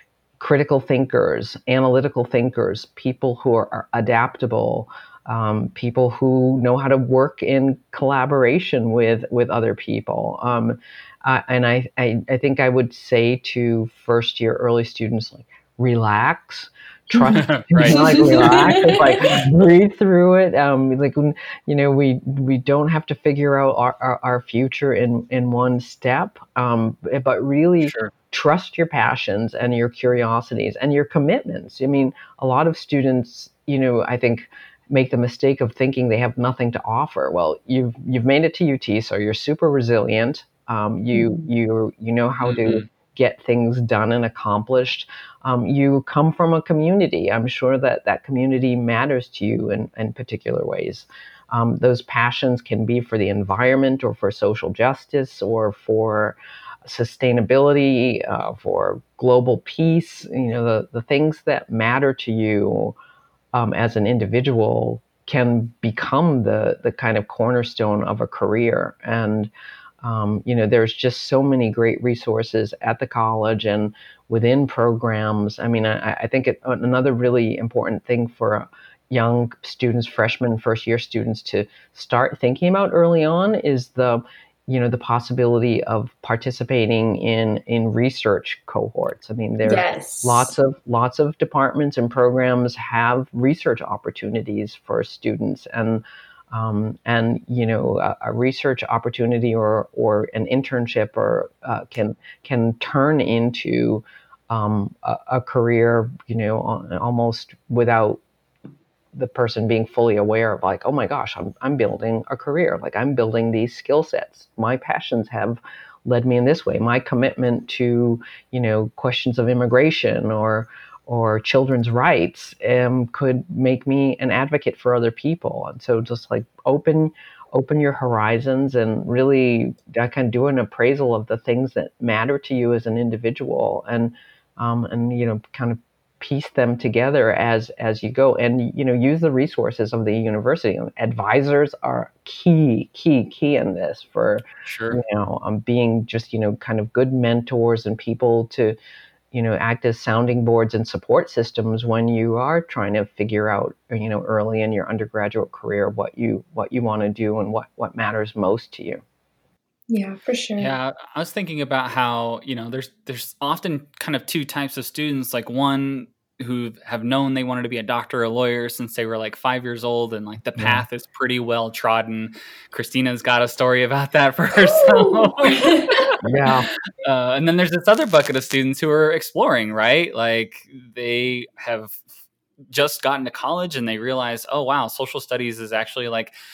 critical thinkers, analytical thinkers, people who are, adaptable, um, people who know how to work in collaboration with with other people. Um, uh, and I, I, I think I would say to first year early students like relax trust right. like relax like breathe through it um like you know we we don't have to figure out our, our, our future in in one step um but really sure. trust your passions and your curiosities and your commitments i mean a lot of students you know i think make the mistake of thinking they have nothing to offer well you've you've made it to ut so you're super resilient um, you mm-hmm. you you know how mm-hmm. to get things done and accomplished. Um, you come from a community. I'm sure that that community matters to you in, in particular ways. Um, those passions can be for the environment or for social justice or for sustainability, uh, for global peace. You know, the, the things that matter to you um, as an individual can become the, the kind of cornerstone of a career. And um, you know, there's just so many great resources at the college and within programs. I mean, I, I think it, another really important thing for young students, freshmen, first year students to start thinking about early on is the you know the possibility of participating in in research cohorts i mean there's yes. lots of lots of departments and programs have research opportunities for students and um, and you know a, a, research opportunity or or an internship or uh, can can turn into um, a, a, career you know almost without the person being fully aware of like oh my gosh I'm, I'm building a career. Like i'm building these skill sets. My passions have led me in this way. My commitment to you know questions of immigration or or children's rights um, could make me an advocate for other people. And so just like open open your horizons and really I kind of do an appraisal of the things that matter to you as an individual and um, and you know kind of piece them together as as you go. And you know use the resources of the university. Advisors are key key key in this for sure. you know um, being just you know kind of good mentors and people to you know act as sounding boards and support systems when you are trying to figure out you know early in your undergraduate career what you what you want to do and what what matters most to you. Yeah for sure. Yeah i was thinking about how you know there's there's often kind of two types of students like one who have known they wanted to be a doctor or a lawyer since they were like five years old and like the path yeah. is pretty well trodden christina's got a story about that for herself yeah uh, and then there's this other bucket of students who are exploring right like they have just gotten to college and they realize oh wow social studies is actually like